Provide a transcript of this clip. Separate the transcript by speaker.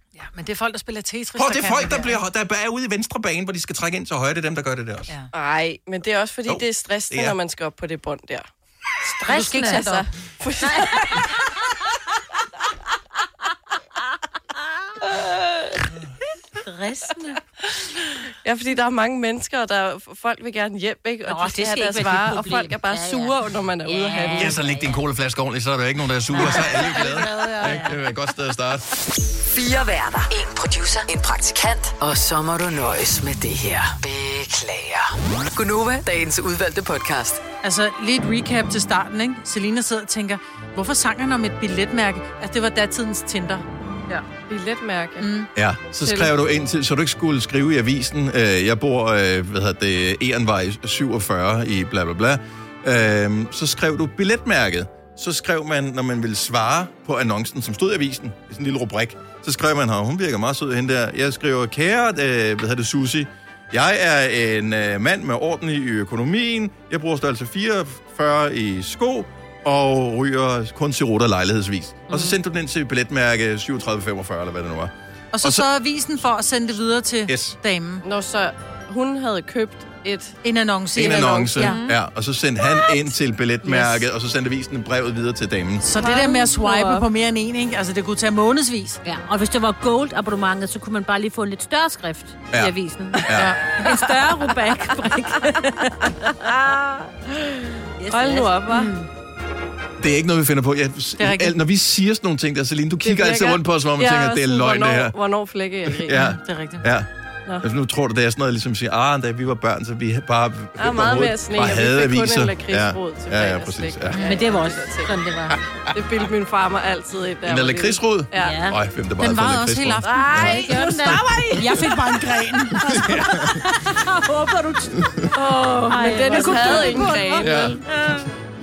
Speaker 1: Ja, men det er folk, der spiller Tetris.
Speaker 2: Prøv, det er
Speaker 1: kan
Speaker 2: folk, der,
Speaker 1: der.
Speaker 2: bliver, der er ude i venstre bane, hvor de skal trække ind til højre. Det er dem, der gør det der også. Ja.
Speaker 3: Nej, men det er også fordi, det er stressende,
Speaker 2: det er.
Speaker 3: når man skal op på det bånd der.
Speaker 1: Stressende er det op.
Speaker 4: Stressende.
Speaker 3: Ja, fordi der er mange mennesker, og der er, folk vil gerne hjem, ikke? Og
Speaker 4: Nå,
Speaker 3: Nå, de skal
Speaker 4: det
Speaker 3: have
Speaker 4: skal
Speaker 3: deres
Speaker 4: ikke være dit
Speaker 3: varer, og
Speaker 4: problem.
Speaker 3: folk er bare
Speaker 4: Ja, ja.
Speaker 3: sure, når man er ude at handle.
Speaker 2: Ja, så læg din colaflaske ordentligt, så er der jo ikke nogen, der er sure, og så er alle glade.
Speaker 3: ja,
Speaker 2: Ikke? Det er et godt sted at starte.
Speaker 5: Fire værter. En producer. En praktikant. Og så må du nøjes med det her. Beklager. Gunova, dagens udvalgte podcast.
Speaker 1: Altså, lige et recap til starten, ikke? Selina sidder og tænker, hvorfor sang han om et billetmærke? Altså, det var datidens Tinder. Ja.
Speaker 3: Billetmærke.
Speaker 1: Mm.
Speaker 2: Ja, så skrev du ind til, så du ikke skulle skrive i avisen, øh, jeg bor, øh, hvad hedder det, Ehrenvej 47 i bla bla bla. Øh, så skrev du billetmærket. Så skrev man, når man ville svare på annoncen, som stod i avisen, i sådan en lille rubrik, så skrev man her, hun virker meget sød hende der. Jeg skriver, kære, øh, hvad hedder det, Susi, Jeg er en øh, mand med orden i økonomien. Jeg bruger størrelse 44 i sko og ryger kun cirutter lejlighedsvis. Mm. Og så sendte du den ind til billetmærke 3745, eller hvad det nu
Speaker 1: Og
Speaker 2: var.
Speaker 1: så,
Speaker 2: Og
Speaker 1: og
Speaker 2: så-
Speaker 1: så sørgede avisen for at sende det videre til
Speaker 2: Yes.
Speaker 1: damen.
Speaker 3: Når så hun havde købt et...
Speaker 1: En annonce.
Speaker 2: En annonce, ja.
Speaker 1: Ja.
Speaker 2: ja. Og så sendte han ind til billetmærket, yes. og så sendte avisen brevet videre til damen.
Speaker 1: Så det der med at swipe
Speaker 4: op.
Speaker 1: på mere end en, ikke? Altså, det kunne tage månedsvis.
Speaker 4: Ja, og hvis det var gold abonnementet, så kunne man bare lige få en lidt større skrift ja.
Speaker 2: Ja.
Speaker 4: i avisen.
Speaker 2: Ja.
Speaker 4: En større rubak.
Speaker 6: 啊
Speaker 4: yes,
Speaker 3: Hold nu op, hva'?
Speaker 2: Det er ikke noget, vi finder på. Jeg,
Speaker 3: er rigtigt.
Speaker 2: alt, når vi siger sådan nogle ting der, Celine, du kigger altid rundt på os, hvor man
Speaker 3: Ja,
Speaker 2: ja, tænker,
Speaker 3: og
Speaker 2: det er
Speaker 3: sådan,
Speaker 2: løgn, det
Speaker 3: hvornår,
Speaker 2: her.
Speaker 3: Hvornår flække jeg griner.
Speaker 2: Ja.
Speaker 3: Det er rigtigt.
Speaker 2: Ja.
Speaker 3: Nå.
Speaker 2: Altså, nu tror du, det er sådan noget, ligesom at sige, ah, da vi var børn, så vi bare,
Speaker 3: meget
Speaker 2: overhovedet
Speaker 3: mere sne,
Speaker 2: bare
Speaker 3: og vi
Speaker 2: havde
Speaker 3: fik kun
Speaker 2: aviser.
Speaker 3: en lakridsrod altså, til
Speaker 2: ja, ja,
Speaker 3: fredagslik.
Speaker 2: præcis. Ja.
Speaker 4: Men det var også
Speaker 3: sådan,
Speaker 4: det var.
Speaker 3: Det bildte min far mig altid ind. da jeg
Speaker 2: En
Speaker 3: var
Speaker 2: lakridsrod?
Speaker 3: lille. Ja.
Speaker 2: Øj, hvem der bare
Speaker 3: Den
Speaker 2: havde fået
Speaker 3: varede
Speaker 1: Også
Speaker 2: lakridsrod?
Speaker 1: hele aften.
Speaker 3: Nej, gjorde den
Speaker 1: stopper I! Jeg fik bare en gren.
Speaker 4: Håber du...
Speaker 3: Åh, oh, men
Speaker 1: Ej,
Speaker 3: Dennis
Speaker 1: hvor
Speaker 3: havde
Speaker 1: dumt.
Speaker 3: en gren.
Speaker 2: Ja.
Speaker 3: vel?